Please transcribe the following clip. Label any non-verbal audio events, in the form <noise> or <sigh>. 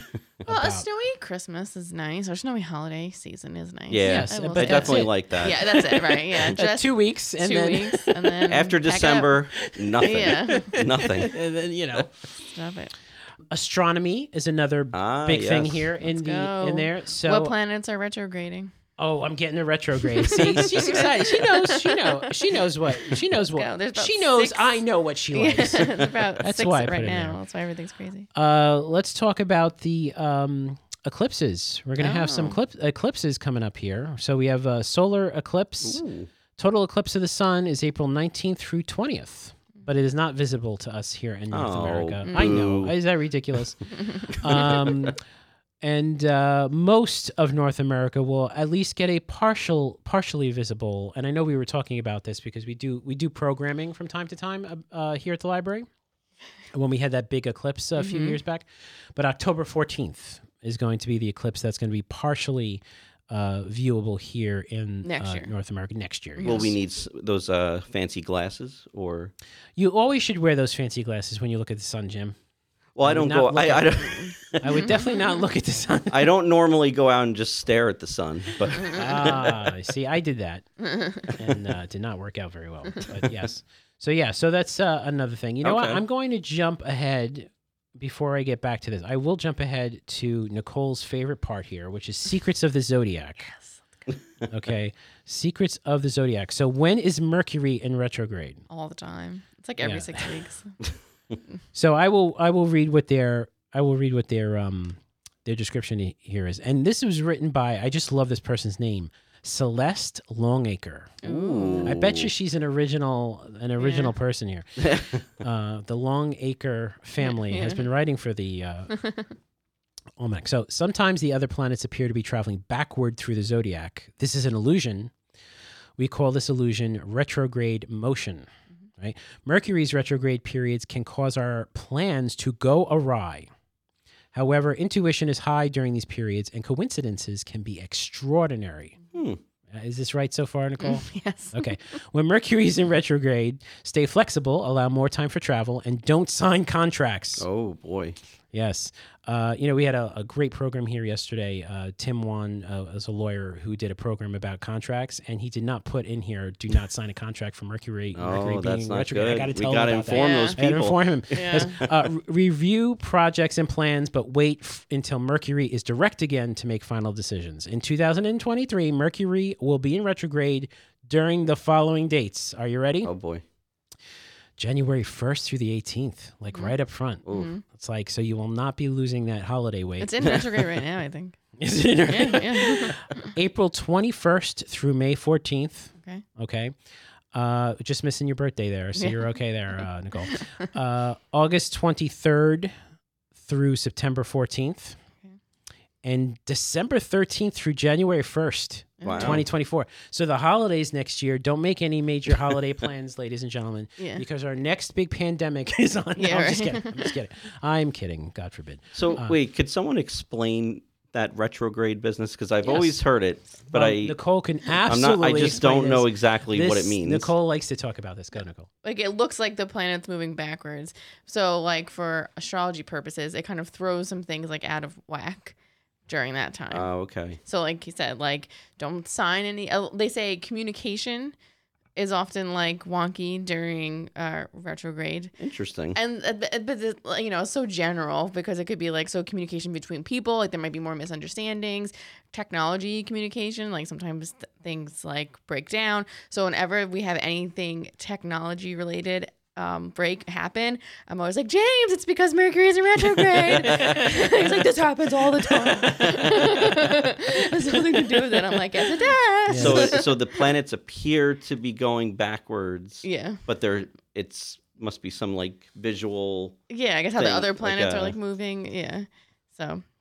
well a about- snowy christmas is nice or snowy holiday season is nice Yeah. Yes, I but will I say that's definitely it. like that. that. yeah that's it right <laughs> yeah Uh, just two weeks and two then <laughs> weeks and then After pack up. December, nothing. yeah Nothing. and then you know. stop it Astronomy is another Ah, big thing yes. here in Let's the in go. there. So what planets are retrograding? Oh, I'm getting a retrograde. <laughs> See, she's excited. She knows. She know. She knows what. She knows go. what. There's about she knows. six- I know what she <laughs> Yeah, likes. it's about <laughs> That's six why I put right it in now. there. That's why everything's crazy. Uh, let's talk about the um, eclipses. We're gonna have some Oh. clip- eclipses coming up here. So we have a solar eclipse. Ooh. Total eclipse of the sun is April 19th through 20th, but it is not visible to us here in North Oh, America. I know. boo. Is that <laughs> ridiculous? um, and uh, most of North America will at least get a partial, partially visible. And I know we were talking about this because we do we do programming from time to time uh, uh, here at the library. When we had that big eclipse a few Mhm. years back, but October fourteenth is going to be the eclipse that's going to be partially uh, viewable here in Next uh, year. North America next year. Will we yes. need s- those uh, fancy glasses or? You always should wear those fancy glasses when you look at the sun, Jim. Well, I I don't would not go. look I, at I don't. <laughs> I <laughs> would definitely not look at the sun. I don't normally go out and just stare at the sun, but ah, see, I did that and uh, did not work out very well. But yes, so yeah, so that's uh, another thing. You know what? Okay. I'm going to jump ahead before I get back to this. I will jump ahead to Nicole's favorite part here, which is secrets of the zodiac. Yes. Okay, secrets of the zodiac. So when is Mercury in retrograde? All the time. It's like every Yeah. <laughs> six weeks. So I will I will read what their I will read what their um their description he- here is. And this was written by I just love this person's name, Celeste Longacre. Ooh. <laughs> I bet you she's an original an original person here. <laughs> bet you. Uh, the Longacre family has been writing for the uh, almanac. So sometimes the other planets appear to be traveling backward through the zodiac. This is an illusion. We call this illusion retrograde motion. Right? Mercury's retrograde periods can cause our plans to go awry. However, intuition is high during these periods, and coincidences can be extraordinary. Hmm. Uh, is this right so far, Nicole? yes. Okay. When Mercury is in retrograde, stay flexible, allow more time for travel, and don't sign contracts. oh boy. Yes. Uh, you know, we had a, a great program here yesterday. Uh, Tim Wan uh, is a lawyer who did a program about contracts, and he did not put in here, do not sign a contract for Mercury, Mercury Oh, that's being not retrograde. good. I got to tell we him gotta about that. inform Yeah. those I gotta people. inform him. Yes. <laughs> Uh, re- review projects and plans, but wait f- until Mercury is direct again to make final decisions. In 2023, Mercury will be in retrograde during the following dates. Are you ready? Oh boy. January 1st through the 18th, like Mhm. right up front. Mm-hmm. Ooh. Mhm. It's like, so you will not be losing that holiday weight. <laughs> It's in retrograde right now, I think. Is it right? Yeah, yeah. <laughs> April 21st through May 14th. Okay. Okay. Uh, just missing your birthday there. So Yeah. you're okay <laughs> there, uh, Nicole. Uh, August 23rd through September 14th. Okay. And December 13th through January 1st, Wow. 2024. So the holidays next year, don't make any <laughs> major holiday plans, ladies and gentlemen Yeah. because our next big pandemic <laughs> is on. Yeah, I'm just right. kidding. I'm just kidding. I'm kidding. God forbid. So Uh, wait, could someone explain that retrograde business? Because I've Yes. always heard it, but Um, I Nicole can I'm absolutely. not. I just explain don't know this. exactly what it This- means. Nicole likes to talk about this. Go, Nicole. Like it looks like the planet's moving backwards. So like for astrology purposes, it kind of throws some things like out of whack during that time. Oh, okay. So, like you said, like don't sign any. oh, They say communication is often like wonky during uh, retrograde, Interesting. and uh, but but this, like, you know, it's so general because it could be like so communication between people. Like there might be more misunderstandings, technology communication. Like sometimes th- things like break down. So whenever we have anything technology related. Um, break happen. I'm always like James. It's because Mercury is in retrograde. <laughs> He's like this happens all the time. <laughs> There's nothing to do with it. I'm like yes, it does. <laughs> <laughs> so so the planets appear to be going backwards, yeah, but there it's must be some like visual. yeah. I guess how the Thing, other like uh, planets a- are like moving. Yeah. So